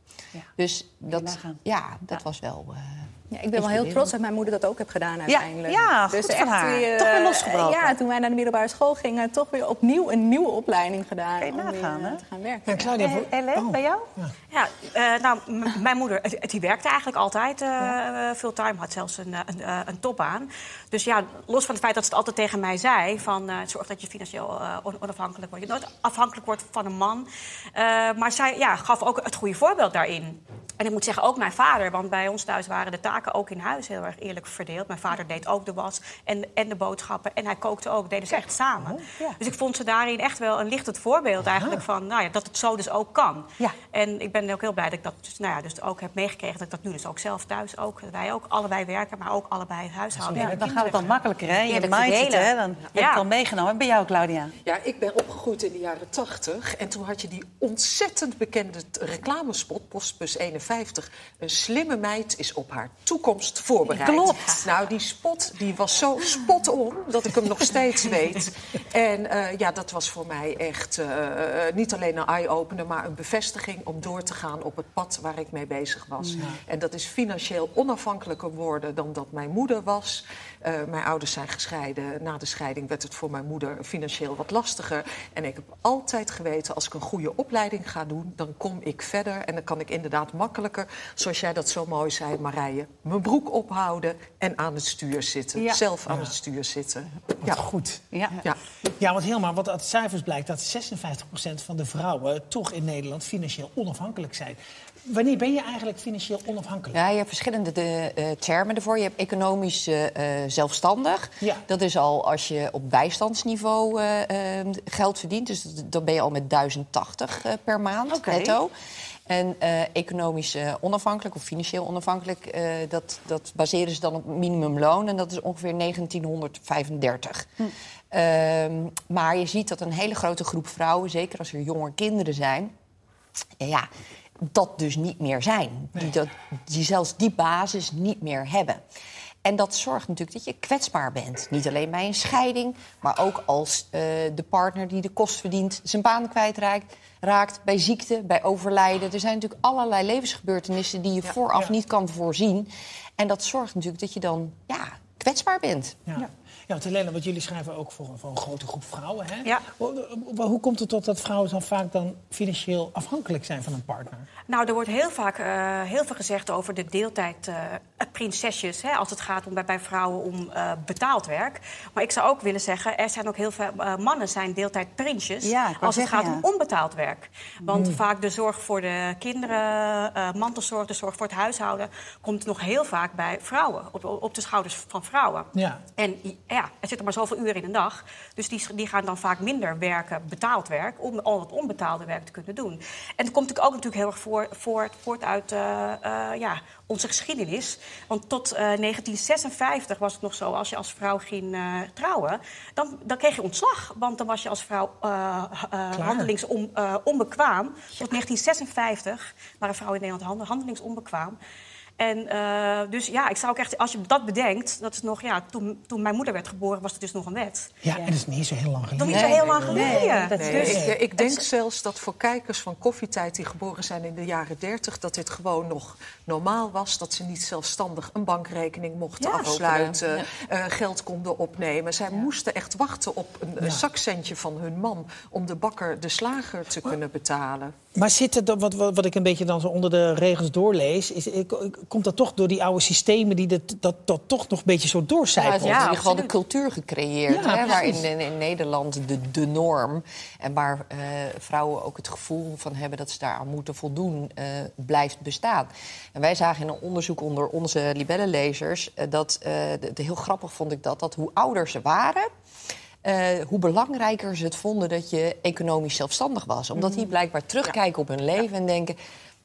Ja. Dus dat, ja, dat ja. was wel... Uh, ja, ik ben wel heel trots dat mijn moeder dat ook heeft gedaan uiteindelijk. Ja, ja dus echt haar. Weer, toch weer losgebroken. Ja, toen wij naar de middelbare school gingen, toch weer opnieuw een nieuwe opleiding gedaan. Kan je nagaan, om hè? te gaan werken. Ja, Claudia, voor... Ellen, oh. bij jou? Ja, ja uh, nou, mijn moeder, die werkte eigenlijk altijd uh, ja. fulltime, had zelfs een, een, uh, een topbaan. Dus ja, los van het feit dat ze het altijd tegen mij zei, van zorg dat je financieel onafhankelijk wordt. Je nooit afhankelijk wordt van een man. maar zij ja, gaf ook het goede voorbeeld daarin. En ik moet zeggen, ook mijn vader, want bij ons thuis waren de taken ook in huis heel erg eerlijk verdeeld. Mijn vader deed ook de was en, en de boodschappen en hij kookte ook, deden ze echt samen. Oh, ja. Dus ik vond ze daarin echt wel een lichtend voorbeeld eigenlijk van nou ja, dat het zo dus ook kan. Ja. En ik ben ook heel blij dat ik dat dus, nou ja, dus ook heb meegekregen, dat ik dat nu dus ook zelf thuis ook, wij ook allebei werken, maar ook allebei het huishouden. Ja, dan gaat het dan makkelijker, hè? Je mindset, hè? Dan heb je het al meegenomen. En bij jou, Claudia? Ja, ik ben opgegroeid in de jaren 80 en toen had je die ontzettend bekende reclamespot, Postbus 51. Een slimme meid is op haar toekomst voorbereid. Klopt. Nou, die spot die was zo spot on dat ik hem nog steeds weet. En uh, ja, dat was voor mij echt uh, niet alleen een eye-opener, maar een bevestiging om door te gaan op het pad waar ik mee bezig was. Ja. En dat is financieel onafhankelijker worden dan dat mijn moeder was. Uh, mijn ouders zijn gescheiden. Na de scheiding werd het voor mijn moeder financieel wat lastiger. En ik heb altijd geweten, als ik een goede opleiding ga doen, dan kom ik verder. En dan kan ik inderdaad makkelijker, zoals jij dat zo mooi zei, Marije, mijn broek ophouden en aan het stuur zitten. Ja. Zelf aan ja. het stuur zitten. Ja, goed. Ja, ja. ja want helemaal, wat uit cijfers blijkt dat 56% van de vrouwen toch in Nederland financieel onafhankelijk zijn. Wanneer ben je eigenlijk financieel onafhankelijk? Ja, je hebt verschillende de, uh, termen ervoor. Je hebt economisch uh, zelfstandig. Ja. Dat is al als je op bijstandsniveau uh, geld verdient. Dus dan ben je al met 1080 per maand okay. netto. En economisch onafhankelijk of financieel onafhankelijk, dat, dat baseren ze dan op minimumloon. En dat is ongeveer 1935. Hm. Um, maar je ziet dat een hele grote groep vrouwen, zeker als er jonge kinderen zijn, ja, dat dus niet meer zijn. Die, dat, die zelfs die basis niet meer hebben. En dat zorgt natuurlijk dat je kwetsbaar bent. Niet alleen bij een scheiding, maar ook als uh, de partner die de kost verdient zijn baan kwijtraakt. Raakt bij ziekte, bij overlijden. Er zijn natuurlijk allerlei levensgebeurtenissen die je ja, vooraf ja. niet kan voorzien. En dat zorgt natuurlijk dat je dan ja, kwetsbaar bent. Ja. Ja, want wat jullie schrijven ook voor, voor een grote groep vrouwen. Hè? Ja. Hoe, hoe, komt het tot dat vrouwen dan vaak dan financieel afhankelijk zijn van een partner? Nou, er wordt heel vaak uh, heel veel gezegd over de deeltijd uh, prinsesjes. Hè, als het gaat om, bij, bij vrouwen om uh, betaald werk. Maar ik zou ook willen zeggen, er zijn ook heel veel mannen zijn deeltijd prinsjes. Ja, als het zeggen, gaat ja. om onbetaald werk. Want mm. vaak de zorg voor de kinderen, mantelzorg, de zorg voor het huishouden... komt nog heel vaak bij vrouwen, op, op de schouders van vrouwen. Ja. En ja, er zitten maar zoveel uren in een dag. Dus die, die gaan dan vaak minder werken, betaald werk, om al het onbetaalde werk te kunnen doen. En dat komt natuurlijk ook natuurlijk heel erg voor, voor, voort uit uh, uh, ja, onze geschiedenis. Want tot uh, 1956 was het nog zo, als je als vrouw ging trouwen, dan, dan kreeg je ontslag. Want dan was je als vrouw handelingsonbekwaam. Tot 1956 waren vrouwen in Nederland handelingsonbekwaam. En uh, dus ja, ik zou ook echt, als je dat bedenkt, dat is nog, ja, toen, toen mijn moeder werd geboren, was het dus nog een wet. Ja, en dat is niet zo heel lang geleden. Dat is niet zo heel lang geleden. Nee, nee. Dus, ik, ik, denk zelfs dat voor kijkers van koffietijd die geboren zijn in de jaren 30, dat dit gewoon nog normaal was. Dat ze niet zelfstandig een bankrekening mochten ja, afsluiten, ja. uh, geld konden opnemen. Zij moesten echt wachten op een, een zakcentje van hun man om de bakker, de slager te kunnen betalen. Maar zit het, wat, wat, wat ik een beetje dan zo onder de regels doorlees, is, komt dat toch door die oude systemen die dat, dat, dat toch nog een beetje zo doorcijpelt? Ja, het is in ieder geval de cultuur gecreëerd, ja, hè, waarin in, in, Nederland de, de norm en waar uh, vrouwen ook het gevoel van hebben dat ze daaraan moeten voldoen, uh, blijft bestaan. En wij zagen in een onderzoek onder onze libellenlezers uh, dat, de, de, heel grappig vond ik dat, dat hoe ouder ze waren. Uh, hoe belangrijker ze het vonden dat je economisch zelfstandig was. Omdat die blijkbaar terugkijken op hun leven en denken...